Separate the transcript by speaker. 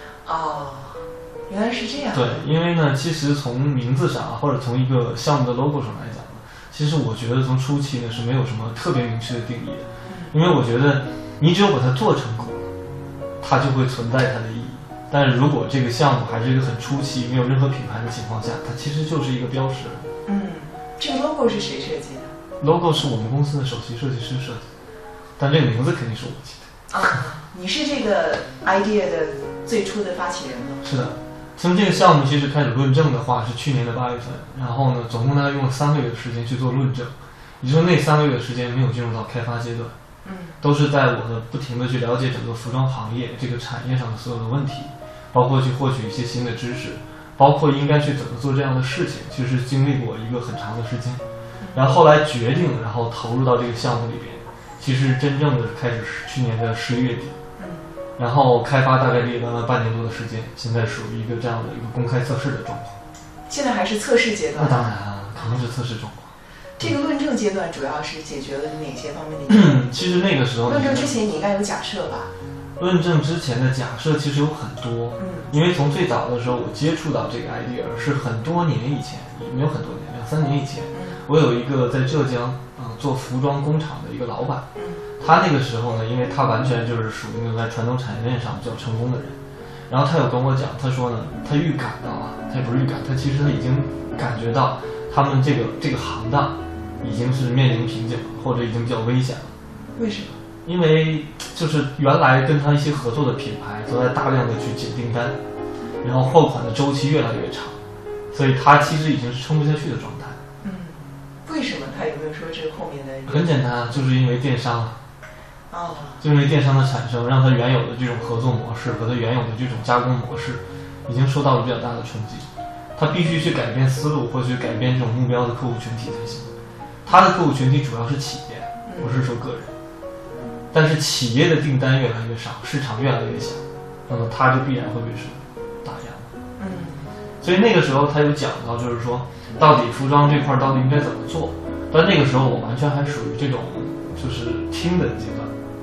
Speaker 1: 哦，原来是这样。
Speaker 2: 对，因为呢，其实从名字上啊，或者从一个项目的 logo 上来讲呢，其实我觉得从初期呢是没有什么特别明确的定义的，因为我觉得你只有把它做成功了，它就会存在它的意义。但是如果这个项目还是一个很初期、没有任何品牌的情况下，它其实就是一个标识。
Speaker 1: 嗯，这个 logo 是谁设计的？
Speaker 2: logo 是我们公司的首席设计师设计的，但这个名字肯定是我起的。
Speaker 1: 啊，你是这个 idea 的最初的发起人吗？
Speaker 2: 是的，从这个项目其实开始论证的话是去年的八月份，然后呢，总共大概用了三个月的时间去做论证，也就是那三个月的时间没有进入到开发阶段，
Speaker 1: 嗯，
Speaker 2: 都是在我的不停的去了解整个服装行业这个产业上的所有的问题，包括去获取一些新的知识，包括应该去怎么做这样的事情，其实经历过一个很长的时间，然后后来决定，然后投入到这个项目里边，其实真正的开始是去年的十一月底。然后开发大概历经了半年多的时间，现在属于一个这样的一个公开测试的状况。
Speaker 1: 现在还是测试阶
Speaker 2: 那
Speaker 1: 段。
Speaker 2: 当然啊，肯定是测试状况。
Speaker 1: 这个论证阶段主要是解决了哪些方面的疑问？
Speaker 2: 嗯，其实那个时候
Speaker 1: 论证之
Speaker 2: 你
Speaker 1: 前你应该有假设吧？
Speaker 2: 论证之前的假设其实有很多，
Speaker 1: 嗯
Speaker 2: 因为从最早的时候我接触到这个 idea 是很多年以前，也没有很多年，两三年以前，
Speaker 1: 嗯
Speaker 2: 我有一个在浙江，嗯，做服装工厂的一个老板，
Speaker 1: 嗯
Speaker 2: 他那个时候呢，因为他完全就是属于那种在传统产业链上比较成功的人，然后他有跟我讲，他说呢，他预感到啊，他也不是预感，他其实他已经感觉到他们这个这个行当已经是面临瓶颈了，或者已经比较危险了。
Speaker 1: 为什么？
Speaker 2: 因为就是原来跟他一些合作的品牌都在大量的去减订单，然后货款的周期越来越长，所以他其实已经是撑不下去的状态。
Speaker 1: 嗯，为什么他有没有说这个后面的
Speaker 2: 很简单啊，就是因为电商啊，
Speaker 1: 啊？
Speaker 2: 就因为电商的产生，让他原有的这种合作模式和他原有的这种加工模式，已经受到了比较大的冲击。他必须去改变思路，或者去改变这种目标的客户群体才行。他的客户群体主要是企业，
Speaker 1: 嗯
Speaker 2: 不是说个人。但是企业的订单越来越少，市场越来越小，那么他就必然会被受打压。
Speaker 1: 嗯
Speaker 2: 所以那个时候他有讲到，就是说到底服装这块儿到底应该怎么做。但那个时候我完全还属于这种就是听的阶段，